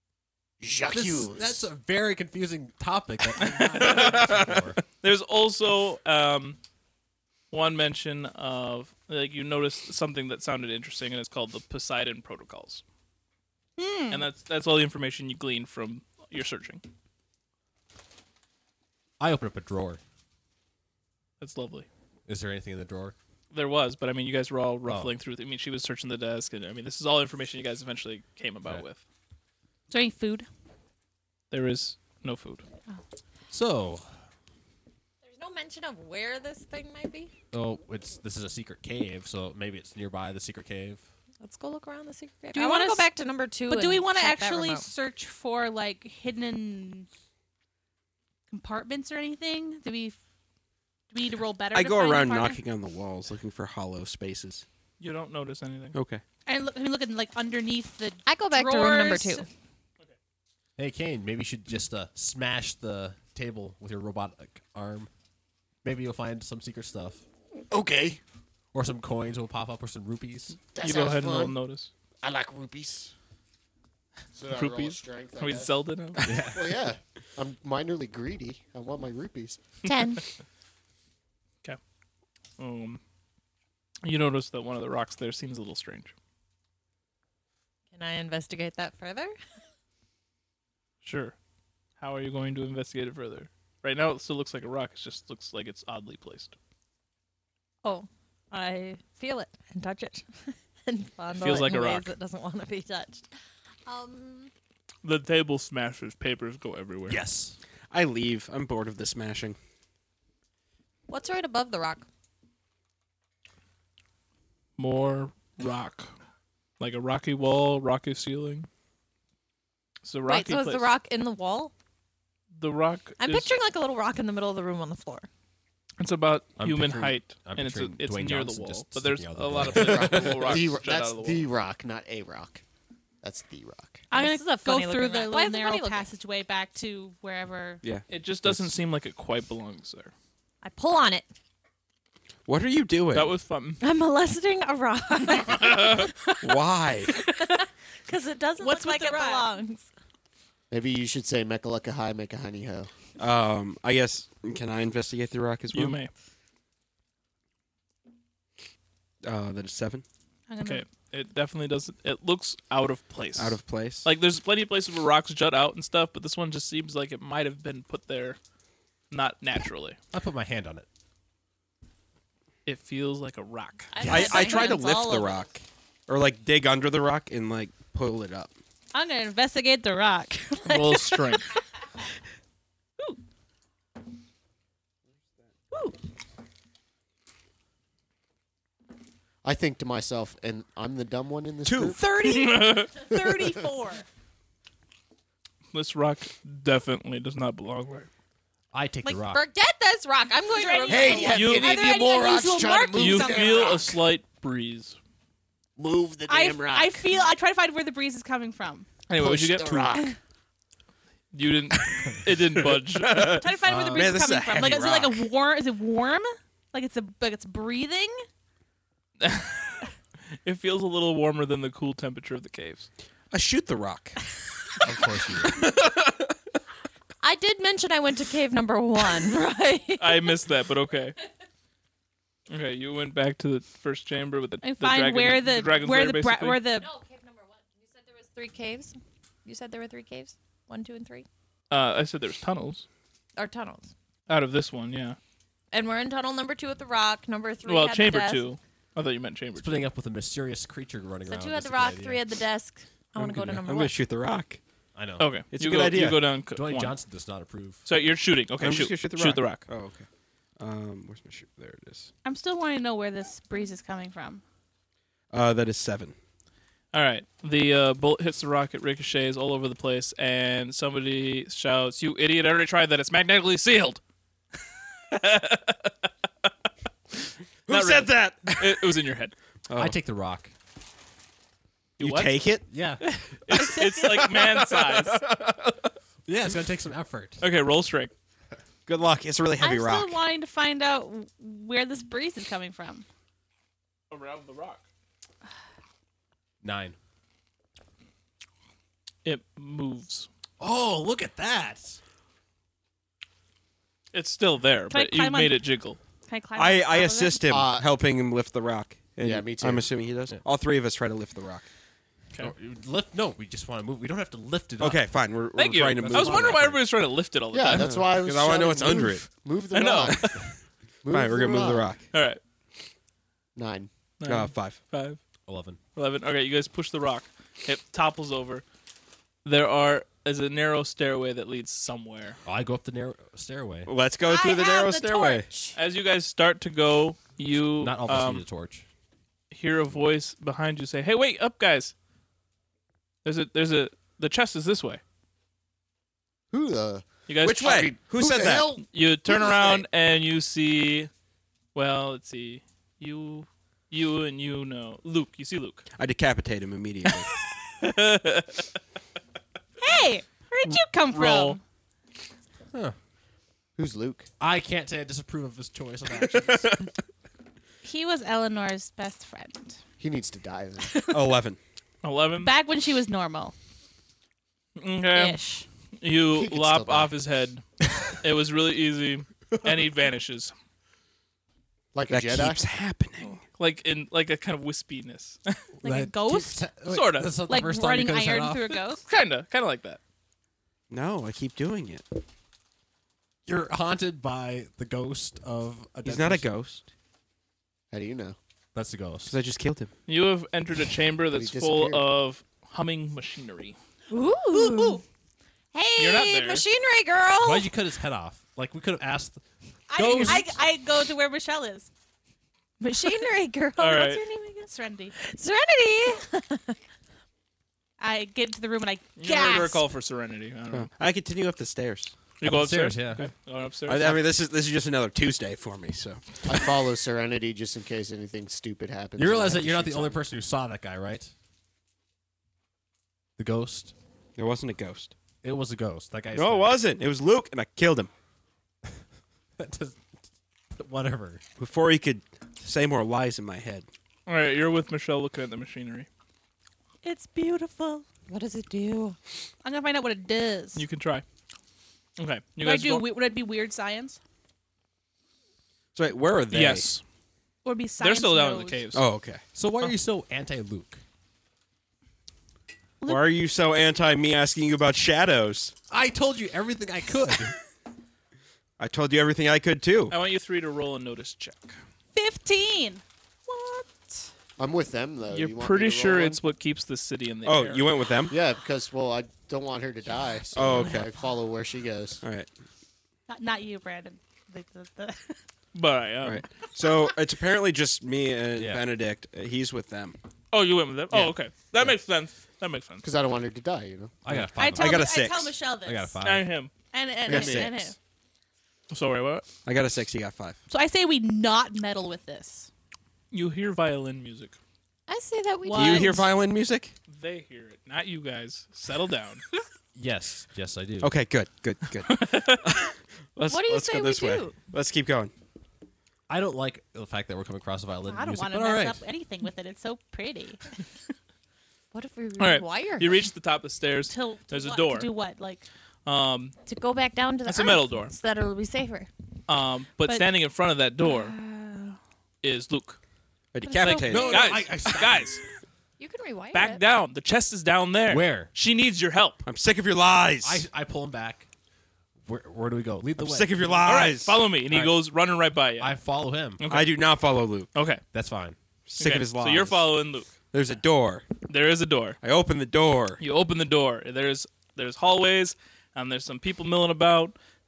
Jacques. This- that's a very confusing topic. That I'm not for. There's also um, one mention of like you noticed something that sounded interesting, and it's called the Poseidon Protocols. Hmm. And that's that's all the information you glean from your searching. I open up a drawer. That's lovely. Is there anything in the drawer? There was, but I mean, you guys were Oh. all ruffling through. I mean, she was searching the desk, and I mean, this is all information you guys eventually came about Right. with. Is there any food? There is no food. So, There's no mention of where this thing might be. oh, it's this is a secret cave, so maybe it's nearby the secret cave. Let's go look around the secret. cave. Do I we want to wanna go s- back to number two. But do we want to actually search for like hidden compartments or anything? Do we? Do we need to roll better? I to go find around compartments? knocking on the walls looking for hollow spaces. You don't notice anything. Okay. I look, I'm looking like underneath the. I go back to room number two. drawers. Hey, Kane, maybe you should just uh, smash the table with your robotic arm. Maybe you'll find some secret stuff, Okay. or some coins will pop up, or some rupees. That you go sounds ahead and roll fun. notice. I like rupees. So I roll a Rupees? strength, I Are we guess. Zelda now? Well, yeah. I'm minorly greedy. I want my rupees. Ten. um, you notice that one of the rocks there seems a little strange. Can I investigate that further? Sure. How are you going to investigate it further? Right now, it still looks like a rock. It just looks like it's oddly placed. Oh, I feel it and touch it and fondle Feels it like in a ways rock. that doesn't want to be touched. Um, The table smashes. Papers go everywhere. Yes. I leave. I'm bored of the smashing. what's right above the rock? More rock. Like a rocky wall, rocky ceiling. It's a rocky Wait, so is place. the rock in the wall? The rock I'm is- picturing like a little rock in the middle of the room on the floor. It's about I'm human picturing- height, I'm and it's a, picturing it's Dwayne near Johnson the wall. just But there's sticking a out the lot of door. big rock, little rocks The, straight out of that's the wall. the rock, not a rock. That's the rock. I'm This gonna is a go funny through looking the rock. Why little is it funny narrow looking? passageway back to wherever. Yeah. It just doesn't seem like it quite belongs there. I pull on it. What are you doing? That was fun. I'm molesting a rock Why? because it doesn't What's look like with it the rock? belongs. Maybe you should say Mekaleka hi, make a honey ho. um, I guess can I investigate the rock as well? You may. Uh, that is seven I'm gonna Okay. It definitely doesn't. It looks out of place. out of place. like there's plenty of places where rocks jut out and stuff, but this one just seems like it might have been put there, not naturally. I put my hand on it. It feels like a rock. I, I tried to It's lift all the over. rock, or like dig under the rock and like pull it up. I'm gonna investigate the rock. Roll strength. I think to myself, and I'm the dumb one in this group. 30, 34. This rock definitely does not belong there. I take Like, the rock. forget this rock. I'm going to remove Hey, it. have You- any Are of there you any morons unusual trying to markings move You on the the feel rock? a slight breeze. Move the I, damn rock. I feel. I try to find where the breeze is coming from. Anyway, what'd Push you get? the rock. You didn't. It didn't budge. Try to find where the breeze Oh. man, is this is coming a from. Like, heavy is it like a rock. warm? Is it warm? Like it's a like it's breathing. It feels a little warmer than the cool temperature of the caves. I shoot the rock. of course you. do. I did mention I went to cave number one, right? I missed that, but okay. Okay, you went back to the first chamber with the, I the find dragon, where the, dragon's where lair, the bra- basically. where the cave number one. You said there was three caves. You said there were three caves. One, two, and three. uh, I said there's tunnels Or tunnels. out of this one. Yeah. And we're in tunnel number two at the rock. Number three. well, had chamber the desk. two. I thought you meant chamber two. Splitting up with a mysterious creature running So around. two had is the a good rock, idea. three had the desk. I want to go to gonna- number I'm one. gonna shoot the rock. I know. Okay, It's you a good go, idea. You go down. c- Dwayne one. Johnson does not approve. So you're shooting. Okay, I'm shoot. just gonna shoot the rock. Shoot the rock. Oh, okay. Um, where's my shoot? There it is. I'm still wanting to know where this breeze is coming from. Uh, that is seven. All right. The uh, bullet hits the rock. It ricochets all over the place, and somebody shouts, "You idiot! I already tried that. It's magnetically sealed." Who Not said that? It, it was in your head. I take the rock. You what? take it. Yeah. It's, it's like man size. yeah, it's gonna take some effort. Okay, roll strength. Good luck. It's a really heavy I'm rock. still wanting to find out where this breeze is coming from. Around the rock. Nine. It moves. Oh, look at that. It's still there, Can I but you climb on- made it jiggle. Can I climb? on I top I of it? assist him, Uh, helping him lift the rock. And Yeah, me too. I'm assuming he does. All three of us try to lift the rock. Or- Oh, lift? No, we just want to move. We don't have to lift it. up. Okay, fine. We're, Thank we're you. trying to move. I was on. wondering why everybody's trying to lift it all the Yeah, time. that's why I was. 'Cause I wanna know shouting, what's under "Move- Move the I know. rock. Move Fine, we're the gonna move the rock. all right. Nine. Nine, Uh, five. five, Eleven. 11. Okay, you guys push the rock. It topples over. There are is a narrow stairway that leads somewhere. Oh, I go up the narrow stairway. Let's go through I the have narrow the stairway. torch. As you guys start to go, you Not all of us um, need a torch. hear a voice behind you say, "Hey, wait up, guys! There's a there's a the chest is this way." Who the? You guys Which way? Who said the that? hell? You turn Who's around and you see, well, let's see, you you and you know Luke. You see Luke. I decapitate him immediately. Hey, where'd you come Roll. from? Who's Luke? I can't say I disapprove of his choice of actions. He was Eleanor's best friend He needs to die. Then. Oh, Eleven. Eleven. back when she was normal Okay. ish. You He can lop still die. off his head. it was really easy, and he vanishes, Like a That Jedi. keeps happening. like in like a kind of wispiness, Like a ghost? Sorta. That's not the Like first time you running cut his head iron off. through a ghost. kind of, kind of like that. No, I keep doing it. You're haunted by the ghost of a. He's dead not a person. ghost How do you know? That's a ghost. because I just killed him. You have entered a chamber But that's he full disappeared. of humming machinery. Ooh. You're not Hey, there. machinery girl. Why'd you cut his head off? Like we could have asked. Oh. I, Ghost. I, I go to where Michelle is. Machinery girl. All What's right. her name again? Serenity. Serenity. I get into the room and I You made her a gasp. call for serenity. I don't know. I continue up the stairs. You go upstairs. Upstairs, yeah. Okay. Going upstairs. I, I mean, this is this is just another Tuesday for me. So I follow Serenity just in case anything stupid happens. You realize that and I have you're to not shoot the only something. person who saw that guy, right? The ghost. there wasn't a ghost. It was a ghost. That guy. is No, it dead. wasn't. It was Luke, and I killed him That does- Whatever. before he could say more lies in my head. All right, you're with Michelle looking at the machinery. It's beautiful. What does it do? I'm gonna find out what it does. You can try. Okay, you Would I guys do? go- we- Would it be weird science? So wait, where are they? Yes, Or be science? they're still down in the knows? caves. Oh, okay. So why are you so anti-Luke? Why are you so anti me asking you about shadows? I told you everything I could. I told you everything I could too. I want you three to roll a notice check. Oh, Fifteen. What? I'm with them though. You're You want me pretty to roll sure one? it's what keeps the city in the Oh, air. you went with them. Yeah, because well, I don't want her to die. So Oh, okay. I follow where she goes. All right, Not, not you, Brandon. The- the- the- But I, um, all right. So it's apparently just me and Yeah. Benedict. Uh, He's with them. Oh, you went with them. Oh, okay. That makes sense. That makes sense. Because I don't want her to die. You know. I got a five. I on got tell. a I tell six. Michelle this. that. I got a five. And him. And and, I and, got and six. him. Sorry, what? I got a six. He got five. So I say we not meddle with this. You hear violin music. I say that we What? Do you do. hear violin music? They hear it, not you guys. Settle down. Yes, yes, I do. Okay, good, good, good. let's What do you let's say go we this way. do? Let's keep going. I don't like the fact that we're coming across a violin. I don't music, want to but all mess right. up anything with it. It's so pretty. What if we All right. rewire? You her? reach the top of the stairs. Till to There's a what? door. To do what? Like Um, to go back down to the It's a earth, metal door. So that it'll be safer. um, but, But- standing in front of that door is Luke. I so- decapitate. No, him. no, guys, I- I stopped. guys, You can rewire back it. down. The chest is down there. Where? She needs your help. I'm sick of your lies. I, I pull him back. Where, where do we go? Lead the I'm way. sick of your All right, lies. follow me. And he All right. goes running right by you. I follow him. I do not follow Luke. okay. That's fine. Sick okay. of his lies. So you're following Luke. There's a door. There is a door. I open the door. You open the door. There's there's hallways, and there's some people milling about.